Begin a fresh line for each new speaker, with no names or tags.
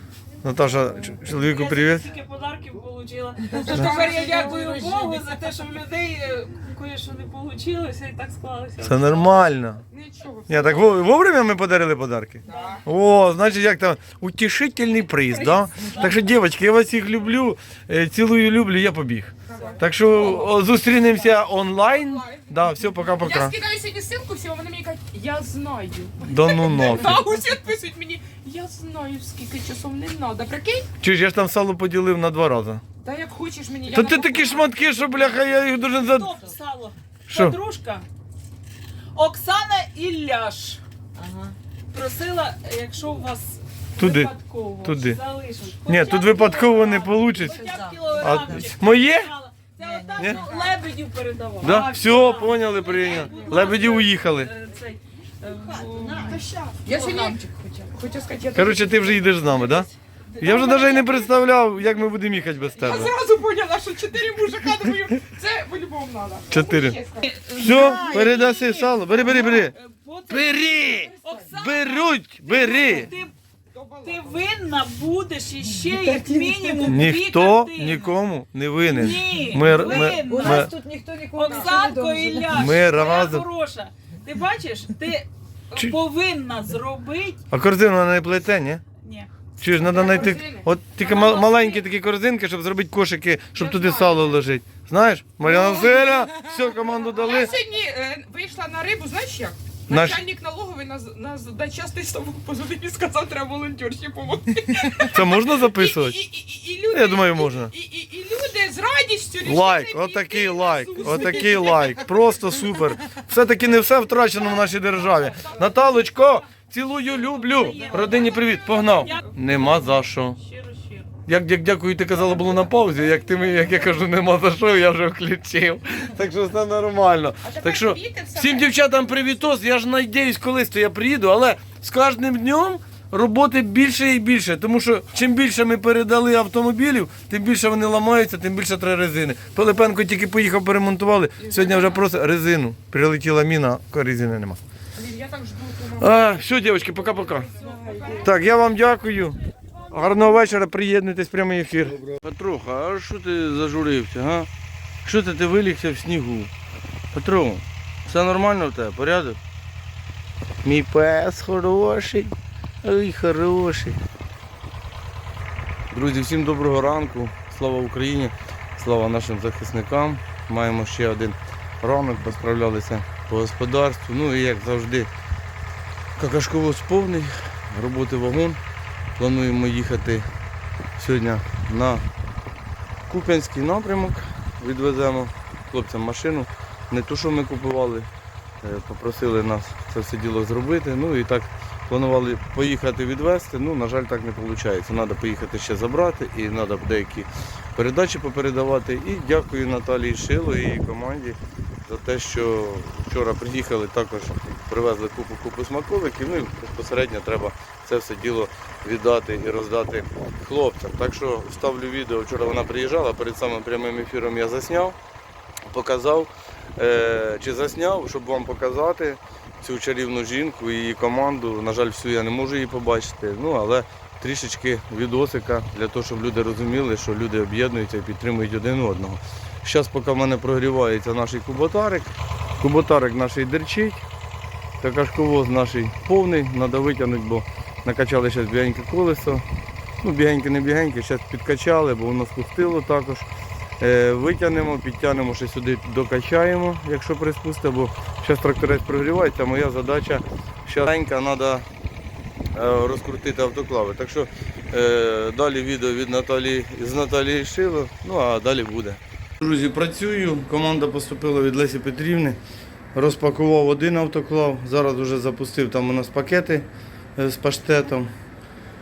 Наташа, чоловіку привіт.
Стільки подарків отримала. Тепер я дякую Богу за те, що в людей е, кое-що не вийшло і так склалося.
Це нормально.
Нічого.
Ні, так вовремя ми подарили подарки.
Да.
О, значить, як там утішительний приз, да? Так що, дівчатки, я вас всіх люблю, е, цілую, люблю, я побіг. Так що зустрінемося онлайн. Да, все,
Я
пока-пока.
скидаю сьогодні ссылку всього, вони мені кажуть, я знаю.
Да ну нафіг.
А усі відписують мені, я знаю, скільки часов не треба. Прикинь?
Чуєш, я ж там сало поділив на два рази.
Та як хочеш мені. я
Та ти такі шматки, що бляха, я їх дуже за.
Стоп, сало.
Що?
Подружка Оксана Ілляш просила, якщо у вас
Туди,
випадково
туди.
залишить.
Ні, тут випадково не вийде.
Хоча б
А, моє?
Це отак,
Ні?
ну, лебедів передавала.
Да? Все, поняли, прийняли. Лебеді уїхали.
Е, цей,
Я сьогодні хочу сказати, я
Коротше, ти вже їдеш з нами, так? Да? Я вже навіть не представляв, як ми будемо їхати без тебе.
Я зразу поняла, що чотири мужика, думаю, це по-любому треба.
Чотири. Все, передаси сало. Бери, бери, бери.
е,
Бери! Беруть, бери!
ти, винна будеш іще як мінімум дві
Ніхто
картини.
нікому не винен.
Ні,
Ми,
винна.
ми,
У
ми,
нас тут ніхто нікого не
Оксанко. Ілляш,
Ми разом.
хороша. Ти бачиш, ти
Чи-
повинна зробити.
а корзину вона не плете, ні?
Ні.
Чи ж треба знайти от тільки мал- маленькі такі корзинки, щоб зробити кошики, щоб туди сало лежить. Знаєш? Мар'яна Василя, все, команду дали.
Я сьогодні е, вийшла на рибу, знаєш як?
Наш-
Начальник налоговий нас, нас дочасний ставок позвонив і сказав, треба волонтерші допомогти.
Це можна записувати?
і, і, і, і люди,
Я думаю, можна.
І, і, і з радістю рішили
Лайк,
піти
отакий
на
лайк,
зустріч.
отакий лайк. Просто супер. Все-таки не все втрачено в нашій державі. Наталочко, цілую, люблю. Родині привіт, погнав. Нема за що.
Щиро, щиро.
Як, як дякую, ти казала, було на паузі. Як ти мені- як я кажу, нема за що, я вже включив. Так що все нормально.
А тепер
Так що всім дівчатам привітос. Я ж надіюсь, колись то я приїду, але з кожним днем роботи більше і більше. Тому що чим більше ми передали автомобілів, тим більше вони ламаються, тим більше треба резини. Пилипенко тільки поїхав, перемонтували. Сьогодні вже просто резину. Прилетіла міна, а резини нема.
Я так жду.
А, все, дівчатки, пока-пока. Так, я вам дякую. Гарного вечора, приєднуйтесь в прямий ефір. Петруха, а що ти зажурився, га? Що ти, ти вилігся в снігу? Петро, все нормально в тебе, порядок? Мій пес хороший. Ой, хороший. Друзі, всім доброго ранку. Слава Україні, слава нашим захисникам. Маємо ще один ранок, посправлялися по господарству. Ну і як завжди, какашковоз повний, роботи вагон. Плануємо їхати сьогодні на Куп'янський напрямок. Відвеземо хлопцям машину. Не ту, що ми купували, е, попросили нас це все діло зробити. Ну і так планували поїхати відвезти. Ну, на жаль, так не виходить. Треба поїхати ще забрати і треба деякі передачі попередавати. І дякую Наталії Шило і команді за те, що вчора приїхали, також привезли купу купу смаколиків. Ну і безпосередньо треба це все діло віддати і роздати хлопцям. Так що вставлю відео. Вчора вона приїжджала, перед самим прямим ефіром я засняв, показав. е, чи засняв, щоб вам показати цю чарівну жінку і її команду. На жаль, всю я не можу її побачити. Ну, але трішечки відосика для того, щоб люди розуміли, що люди об'єднуються і підтримують один одного. Зараз, поки в мене прогрівається наш куботарик, куботарик наш дерчить, та кашковоз наш повний, треба витягнути, бо накачали зараз бігеньке колесо. Ну, бігеньке, не бігеньке, зараз підкачали, бо воно спустило також. Е, витягнемо, підтягнемо ще сюди, докачаємо, якщо приспусти, бо зараз тракторець прогрівається. Моя задача щаленька, треба розкрутити автоклави. Так що е, далі відео від Наталі з Наталії Шило, ну а далі буде. Друзі, працюю. Команда поступила від Лесі Петрівни. Розпакував один автоклав. Зараз вже запустив там у нас пакети е, з паштетом.